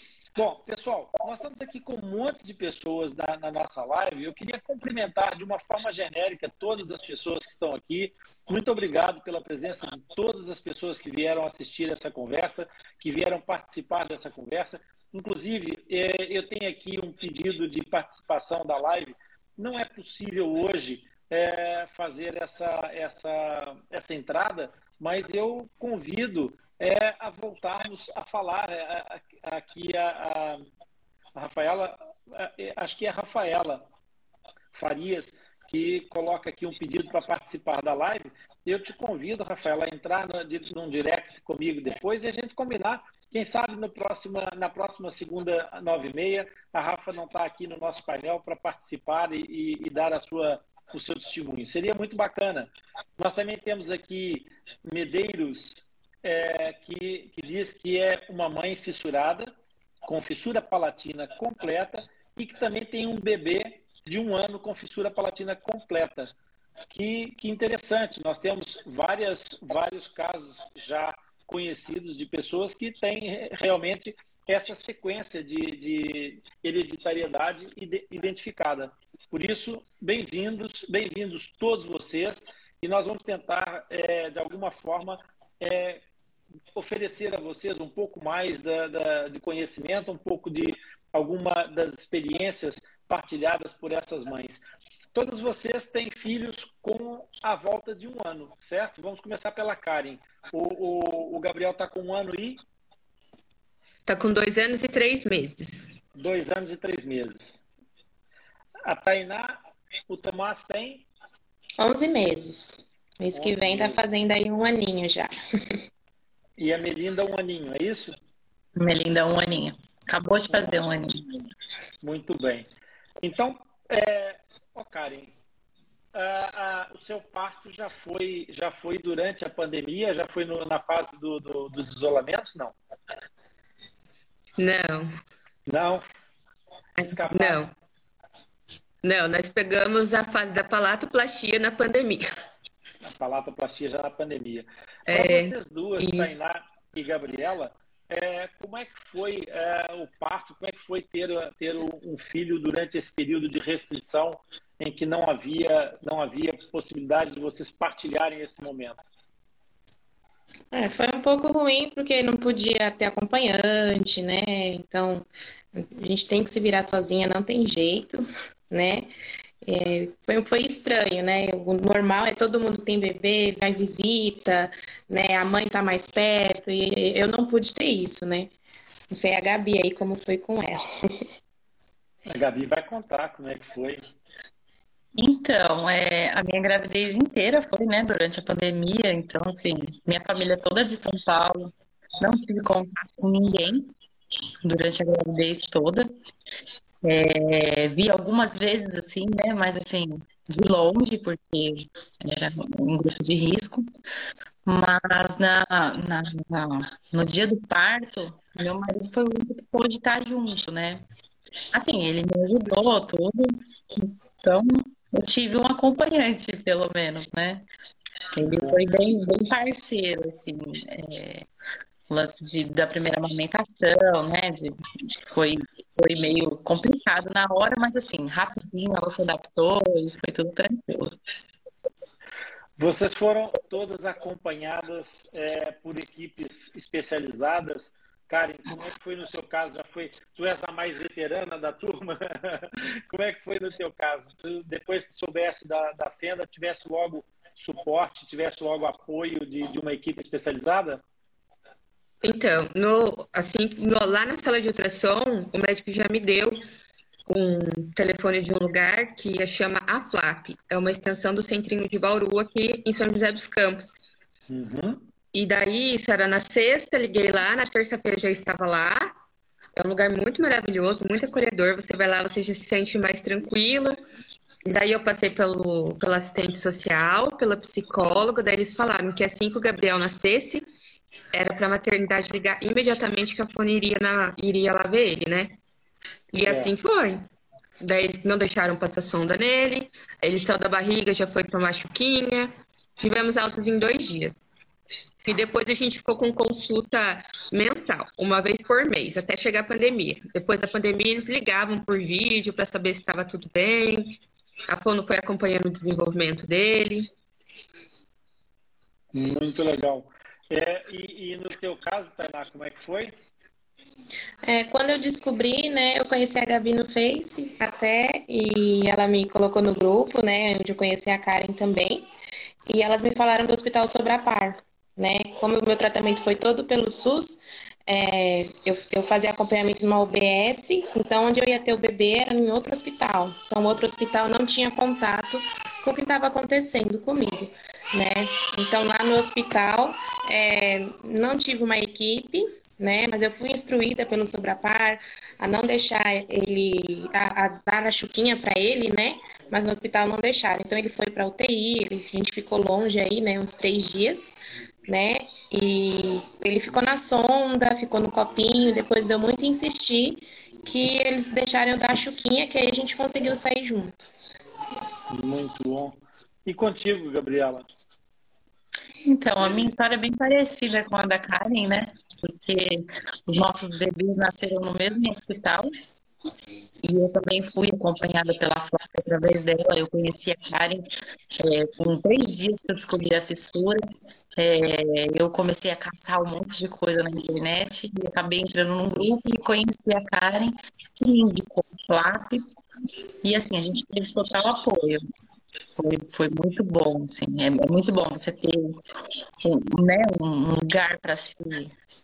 Bom, pessoal, nós estamos aqui com um monte de pessoas na, na, nossa live. Eu queria cumprimentar de uma forma genérica todas as pessoas que estão aqui. Muito obrigado pela presença de todas as pessoas que vieram assistir essa conversa, que vieram participar dessa conversa. Inclusive, é, eu tenho aqui um pedido de participação da live. Não é possível hoje é, fazer essa, essa, essa entrada, mas eu convido é, a voltarmos a falar é, aqui a, a, Rafaela, é, acho que é a Rafaela Farias, que coloca aqui um pedido para participar da live. Eu te convido, Rafaela, a entrar num direct comigo depois e a gente combinar. Quem sabe no próxima, na próxima segunda, nove e meia, a Rafa não está aqui no nosso painel para participar e, e, e dar a sua o seu testemunho. Seria muito bacana. Nós também temos aqui Medeiros, é, que, que diz que é uma mãe fissurada, com fissura palatina completa, e que também tem um bebê de um ano com fissura palatina completa. Que, que interessante, nós temos várias, vários casos já conhecidos de pessoas que têm realmente essa sequência de, de hereditariedade identificada. Por isso, bem-vindos, bem-vindos todos vocês, e nós vamos tentar, é, de alguma forma, é, oferecer a vocês um pouco mais da, da, de conhecimento, um pouco de alguma das experiências partilhadas por essas mães. Todos vocês têm filhos com a volta de um ano, certo? Vamos começar pela Karen. O, o, o Gabriel está com um ano e. Está com dois anos e três meses. Dois anos e três meses. A Tainá, o Tomás tem? 11 meses. Mês que vem tá fazendo aí um aninho já. E a Melinda um aninho, é isso? Melinda um aninho. Acabou de fazer um aninho. Muito bem. Então, é... oh, Karen, a, a, o seu parto já foi, já foi durante a pandemia? Já foi no, na fase do, do, dos isolamentos? Não. Não. Não? Não. Não, nós pegamos a fase da palatoplastia na pandemia. A palatoplastia já na pandemia. Para é, vocês duas, isso. Tainá e Gabriela, é, como é que foi é, o parto? Como é que foi ter, ter um filho durante esse período de restrição em que não havia, não havia possibilidade de vocês partilharem esse momento? É, foi um pouco ruim porque não podia ter acompanhante, né? Então a gente tem que se virar sozinha, não tem jeito, né? É, foi, foi estranho, né? O normal é todo mundo tem bebê, vai visita, né? A mãe tá mais perto, e eu não pude ter isso, né? Não sei a Gabi aí como foi com ela. A Gabi vai contar como é que foi. Então, é, a minha gravidez inteira foi, né, durante a pandemia. Então, assim, minha família toda de São Paulo, não tive contato com ninguém durante a gravidez toda. É, vi algumas vezes assim, né? Mas assim, de longe, porque era um grupo de risco. Mas na, na, na, no dia do parto, meu marido foi o único que pôde estar junto, né? Assim, ele me ajudou tudo. Então, eu tive um acompanhante, pelo menos, né? Ele foi bem, bem parceiro, assim. É, o lance de, da primeira amamentação, né? De, foi, foi meio complicado na hora, mas assim, rapidinho ela se adaptou e foi tudo tranquilo. Vocês foram todas acompanhadas é, por equipes especializadas. Karen, como é que foi no seu caso? Já foi, tu és a mais veterana da turma? como é que foi no teu caso? Tu, depois que soubesse da, da fenda, tivesse logo suporte, tivesse logo apoio de, de uma equipe especializada? Então, no, assim, no, lá na sala de ultrassom, o médico já me deu um telefone de um lugar que chama AFLAP. É uma extensão do Centrinho de Bauru aqui em São José dos Campos. Uhum. E daí, isso era na sexta, liguei lá, na terça-feira já estava lá. É um lugar muito maravilhoso, muito acolhedor. Você vai lá, você já se sente mais tranquila. E daí eu passei pelo, pelo assistente social, pela psicóloga, daí eles falaram que assim que o Gabriel nascesse, era para a maternidade ligar imediatamente que a Fone iria, na, iria lá ver ele, né? E é. assim foi. Daí não deixaram passar sonda nele, ele saiu da barriga, já foi tomar chuquinha. Tivemos altas em dois dias. E depois a gente ficou com consulta mensal, uma vez por mês, até chegar a pandemia. Depois da pandemia, eles ligavam por vídeo para saber se estava tudo bem. A Fono foi acompanhando o desenvolvimento dele. Muito legal. É, e, e, no teu caso, Tainá, como é que foi? É, quando eu descobri, né, eu conheci a Gabi no Face até, e ela me colocou no grupo, né, onde eu conheci a Karen também, e elas me falaram do Hospital Sobrapar, né, como o meu tratamento foi todo pelo SUS, é, eu, eu fazia acompanhamento numa UBS, então onde eu ia ter o bebê era em outro hospital, então outro hospital não tinha contato com o que estava acontecendo comigo né? Então lá no hospital é, não tive uma equipe, né? Mas eu fui instruída pelo Sobrapar a não deixar ele, a, a dar a chuquinha para ele, né? Mas no hospital não deixaram. Então ele foi para UTI, ele, a gente ficou longe aí, né? Uns três dias, né? E ele ficou na sonda, ficou no copinho. Depois deu muito insistir que eles deixaram eu dar a chuquinha, que aí a gente conseguiu sair junto. Muito bom. E contigo, Gabriela? Então, a minha história é bem parecida com a da Karen, né? Porque os nossos bebês nasceram no mesmo hospital. E eu também fui acompanhada pela Flávia através dela. Eu conheci a Karen é, com três dias que eu descobri a fissura. É, eu comecei a caçar um monte de coisa na internet e acabei entrando num grupo e conheci a Karen, que me indicou o FLAP. E assim, a gente teve total apoio. Foi, foi muito bom, assim, é, é muito bom você ter um, né, um lugar para se,